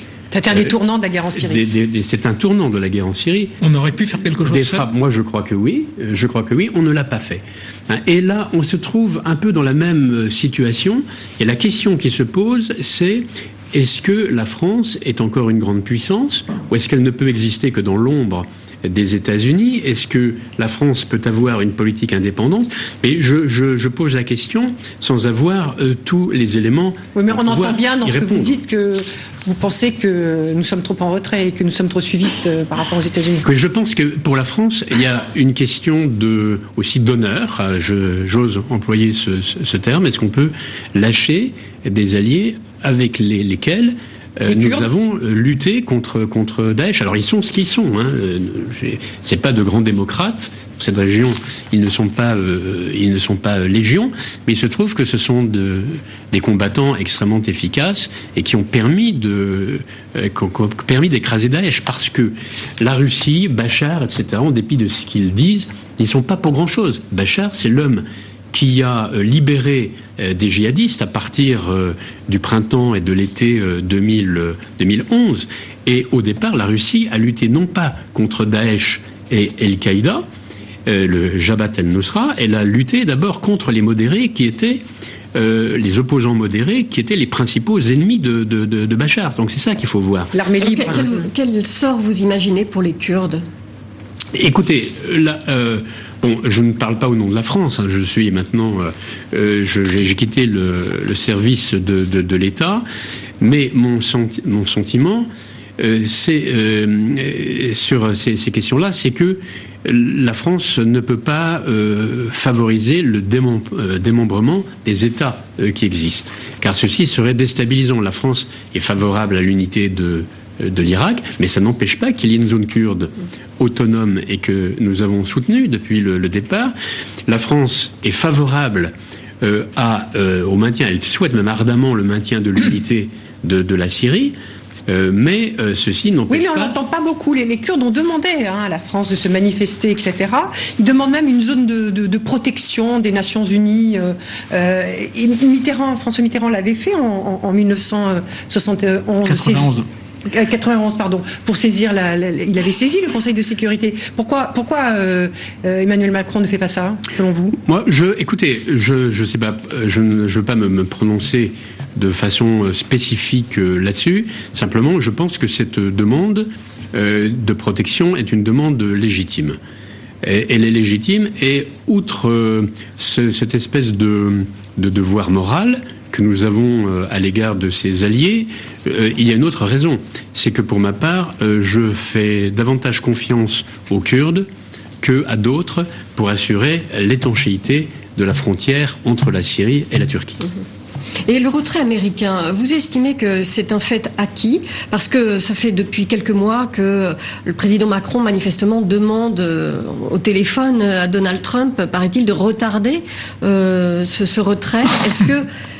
C'est un des euh, tournants de la guerre en Syrie. C'est un tournant de la guerre en Syrie. On aurait pu faire quelque chose. Des frappes, moi je crois que oui. Euh, je crois que oui. On ne l'a pas fait. Hein, et là, on se trouve un peu dans la même euh, situation. Et la question qui se pose, c'est est-ce que la France est encore une grande puissance ou est-ce qu'elle ne peut exister que dans l'ombre des États-Unis Est-ce que la France peut avoir une politique indépendante? Mais je, pose la question sans avoir euh, tous les éléments. Oui, mais on entend bien dans ce que vous dites que vous pensez que nous sommes trop en retrait et que nous sommes trop suivistes euh, par rapport aux États-Unis Je pense que pour la France, il y a une question de, aussi d'honneur. Euh, j'ose employer ce, terme. Est-ce qu'on peut lâcher des alliés avec lesquels euh, nous avons euh, lutté contre contre Daesh. Alors ils sont ce qu'ils sont. Hein. Euh, c'est pas de grands démocrates. Pour cette région, ils ne sont pas ils ne sont pas légion, mais il se trouve que ce sont de, des combattants extrêmement efficaces et qui ont permis de permis d'écraser Daesh parce que la Russie, Bachar, etc. En dépit de ce qu'ils disent, ils sont pas pour grand chose. Bachar, c'est l'homme qui a euh, libéré euh, des djihadistes à partir euh, du printemps et de l'été 2011. Et au départ, la Russie a lutté non pas contre Daesh et Al-Qaïda, le Jabhat el-Nusra, elle a lutté d'abord contre les modérés qui étaient les opposants modérés qui étaient les principaux ennemis de, Bachar. Donc c'est ça qu'il faut voir. L'armée libre. Quel, sort vous imaginez pour les Kurdes? Écoutez, là, Bon, je ne parle pas au nom de la France. Hein. Je suis maintenant, euh, euh j'ai quitté le, service de, l'État, mais mon, mon sentiment, euh, c'est euh, sur ces, questions-là, c'est que la France ne peut pas favoriser le démembrement des États qui existent, car ceci serait déstabilisant. La France est favorable à l'unité de de l'Irak, mais ça n'empêche pas qu'il y ait une zone kurde autonome et que nous avons soutenu depuis le, départ. La France est favorable à, au maintien, elle souhaite même ardemment le maintien de l'unité de, la Syrie. Euh, mais euh, ceci n'empêche pas... Oui, mais on n'entend pas beaucoup. Les, Kurdes ont demandé hein, à la France de se manifester, etc. Ils demandent même une zone de, protection des Nations Unies. Euh, et Mitterrand, François Mitterrand l'avait fait en, en, 1971. 91. 91, pardon, pour saisir la, il avait saisi le Conseil de sécurité. Pourquoi, pourquoi Emmanuel Macron ne fait pas ça, selon vous? Moi, je, écoutez, je, je sais pas, je ne veux pas me, me prononcer de façon euh, spécifique euh, là-dessus. Simplement, je pense que cette demande euh, de protection est une demande légitime. Elle est légitime et outre cette espèce de, devoir moral que nous avons à l'égard de ces alliés, il y a une autre raison. C'est que pour ma part, je fais davantage confiance aux Kurdes qu'à d'autres pour assurer l'étanchéité de la frontière entre la Syrie et la Turquie. Et le retrait américain, vous estimez que c'est un fait acquis? Parce que ça fait depuis quelques mois que le président Macron, manifestement, demande euh, au téléphone à Donald Trump, paraît-il, de retarder euh, ce, retrait. Est-ce que,